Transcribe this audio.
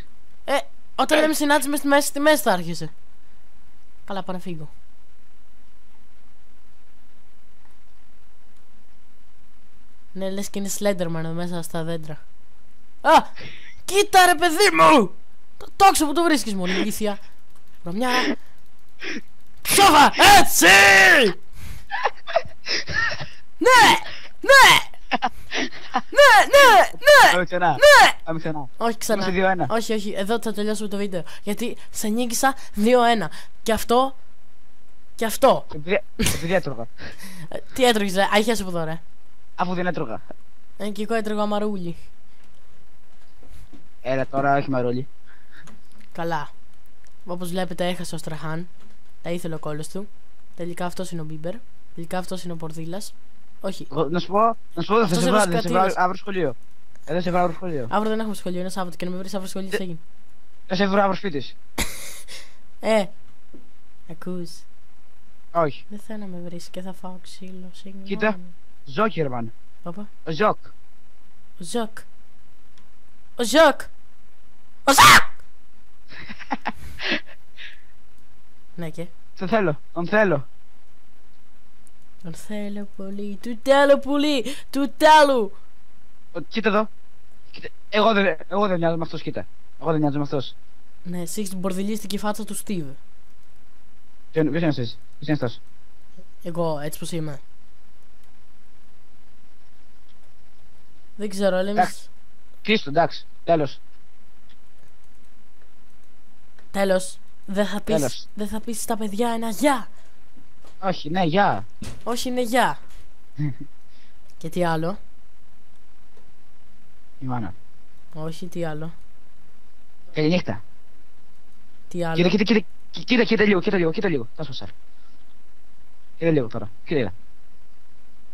Ε, όταν λέμε συνάντηση μες στη μέση, στη μέση θα άρχισε. Καλά, πάω να φύγω. Ναι, λες και είναι Slenderman εδώ μέσα στα δέντρα. Α! Κοίτα ρε παιδί μου! Το τόξο που το βρίσκεις μόνο, ηλίθεια. Ρωμιά. Ψόφα! Έτσι! ναι! Ναι! ναι, ναι, ναι! Πάμε ξανά. Ναι! Πάμε ξανά. Όχι ξανά. Είμαστε 2-1. Όχι, όχι, εδώ θα τελειώσουμε το βίντεο. Γιατί σε νίκησα 2-1. Και αυτό. Και αυτό. Επειδή- Επειδή έτρωγα. Ε, τι έτρωγες, ρε; Αχιάσαι από εδώ, ρε. Αφού δεν έτρωγα. Ε, και εγώ έτρωγα μαρούλι. Έλα τώρα, όχι μαρούλι. Καλά. Όπως βλέπετε, έχασε ο Στραχάν. Τα ήθελε ο κόλλο του. Τελικά αυτός είναι ο Μπίμπερ. Τελικά αυτός είναι ο Πορδίλας. Όχι. Εγώ- Να σου πω, να σου πω, θα Αυτός σε είναι ο βρω, θα σε βρω Σκατήλας. αύριο σχολείο. Εδώ σε βρω αύριο σχολείο. Αύριο δεν έχουμε σχολείο, είναι Σάββατο και να με βρεις αύριο σχολείο τι θα γίνει; Θα σε βρω αύριο σπίτι. σου. Ε, ακούς. Όχι. Δεν θέλω να με βρεις και θα φάω ξύλο. Συγγνώμη. Κοίτα. Ζόκερμαν. Όπα. Ο Ζοκ. Ο Ζακ. Ο Ζακ. Ο Ζακ! ναι και. Τον θέλω. Τον θέλω. Τον θέλω πολύ. Του τέλου πολύ. Του τέλου. Ο- Κοίτα εδώ. Κοίτα. Εγώ δεν, εγώ δεν μοιάζω με αυτός, κοίτα. Εγώ δεν μοιάζω με αυτός. Ναι, εσύ έχεις την μπορδιλίστικη φάτσα του Στίβ. Ποιος είναι ποιος είναι αυτός; Ποιος είναι αυτός; Εγώ, έτσι πως είμαι. Δεν ξέρω, αλλά Εντάξει. εμείς... Κλείστο, εντάξει. Τέλος. Τέλος. Δεν θα πεις, Τέλος. δεν θα πεις στα παιδιά ένα γεια. Όχι, ναι, γεια. Όχι είναι γεια. και τι άλλο; Η μάνα. Όχι, τι άλλο; Καληνύχτα. Τι άλλο; Κοίτα, κοίτα, κοίτα, κοίτα, κοίτα λίγο, κοίτα λίγο, κοίτα λίγο. Θα σου σάρ. Κοίτα λίγο τώρα. Κοίτα.